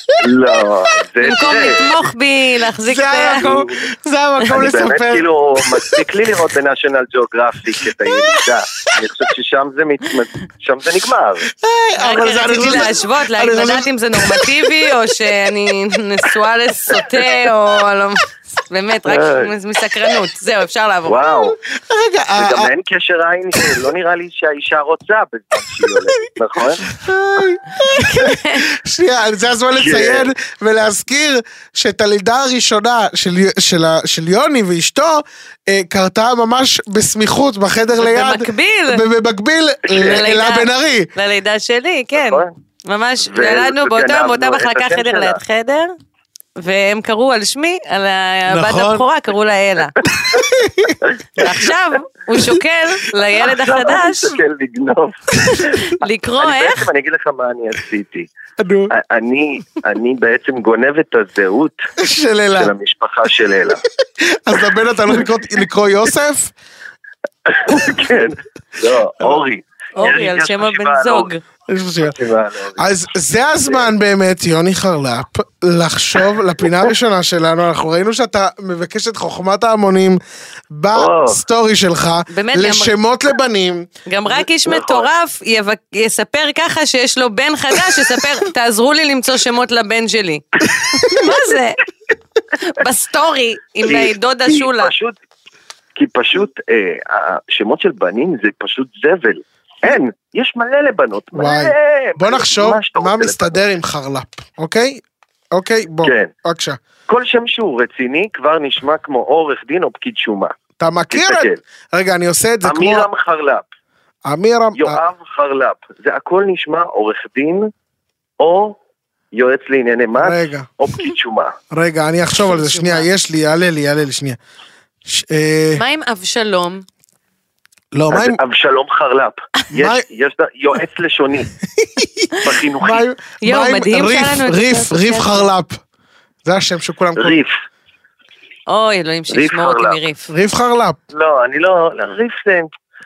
לא, זה... במקום זה. לתמוך בי, להחזיק את זה ה... המקום- זה המקום אני באמת לספר. כאילו, מספיק לי לראות בנאשונל ג'אוגרפיק את הילודה. אני חושב ששם זה מתמד- שם זה נגמר. אה, רק אבל זה- אני רציתי חושב- להשוות, אני לא- חושב- לדעת אם זה נורמטיבי, או שאני נשואה לסוטה, או לא... באמת, רק אה. מסקרנות. זהו, אפשר לעבור. וואו, רגע, אה, וגם אה, אין קשר עין, לא נראה לי שהאישה רוצה בזמן שהיא הולדת, נכון? שנייה, זה הזמן לציין ולהזכיר שאת הלידה הראשונה של י- של ה- של יוני ואשתו אה, קרתה ממש בסמיכות בחדר ליד. במקביל. במקביל ללידה. לאלה בן ארי. ללידה שלי, כן. נכון. ממש ו- ילדנו באותו יום, וגנבנו באותה את מחלקה השם חדר שלה. ליד חדר, והם קראו על שמי, על הבת נכון. הבכורה, קראו לה אלה. ועכשיו הוא שוקל לילד עכשיו אני החדש מסתכל לגנוב. לקרוא אני איך... בעצם, אני אגיד לך מה אני עשיתי. נו, אני, אני בעצם גונב את הזהות כן. של אלה. של המשפחה של אלה. אז לבן אתה לא לקרוא- לקרוא יוסף? כן, לא, אורי. אורי, על שם הבן זוג. יש לי שאלה. חשיבה על אורי. אז זה הזמן באמת, יוני חרלפ, לחשוב לפינה הראשונה שלנו, אנחנו ראינו שאתה מבקש את חוכמת ההמונים בסטורי שלך, באמת, גם- לשמות לבנים. גם רק איש נכון. מטורף יבק- יספר ככה שיש לו בן חדש, יספר, תעזרו לי למצוא שמות לבן שלי. מה זה? בסטורי, עם כי- דודה כי שולה. פשוט- כי פשוט אה, השמות של בנים זה פשוט זבל. אין, יש מלא לבנות. מלא, וואי. בוא מלא, נחשוב שאתה מה לא רוצה מסתדר עם חרלפ, אוקיי? אוקיי, בוא, כן. בבקשה. לבנות. כל שם שהוא רציני כבר נשמע כמו עורך דין או פקיד שומה. אתה מכיר את... תסתכל. רגע, אני עושה את כן, זה כמו... אה. אמירם חרל"פ, אמירם... יואב חרל"פ, זה הכל נשמע עורך דין או יועץ לענייני מס רגע. או פקיד שומה. רגע, אני אחשוב על זה, שנייה, יש לי, יעלה לי, יעלה לי, שנייה. ש- אה, מה עם אבשלום? לא, מה אז עם... אבשלום חרל"פ, יש- מה- יש יועץ לשוני בחינוכי, מה עם- יואו, מה עם מדהים ריף, שהיה לנו את ריף, השאלות ריף הסוציאליות. חרל"פ. זה השם שכולם קוראים. ריף. אוי, אלוהים שישמור אותי חרל"פ. מריף. ריף חרל"פ. לא, אני לא, ריף זה,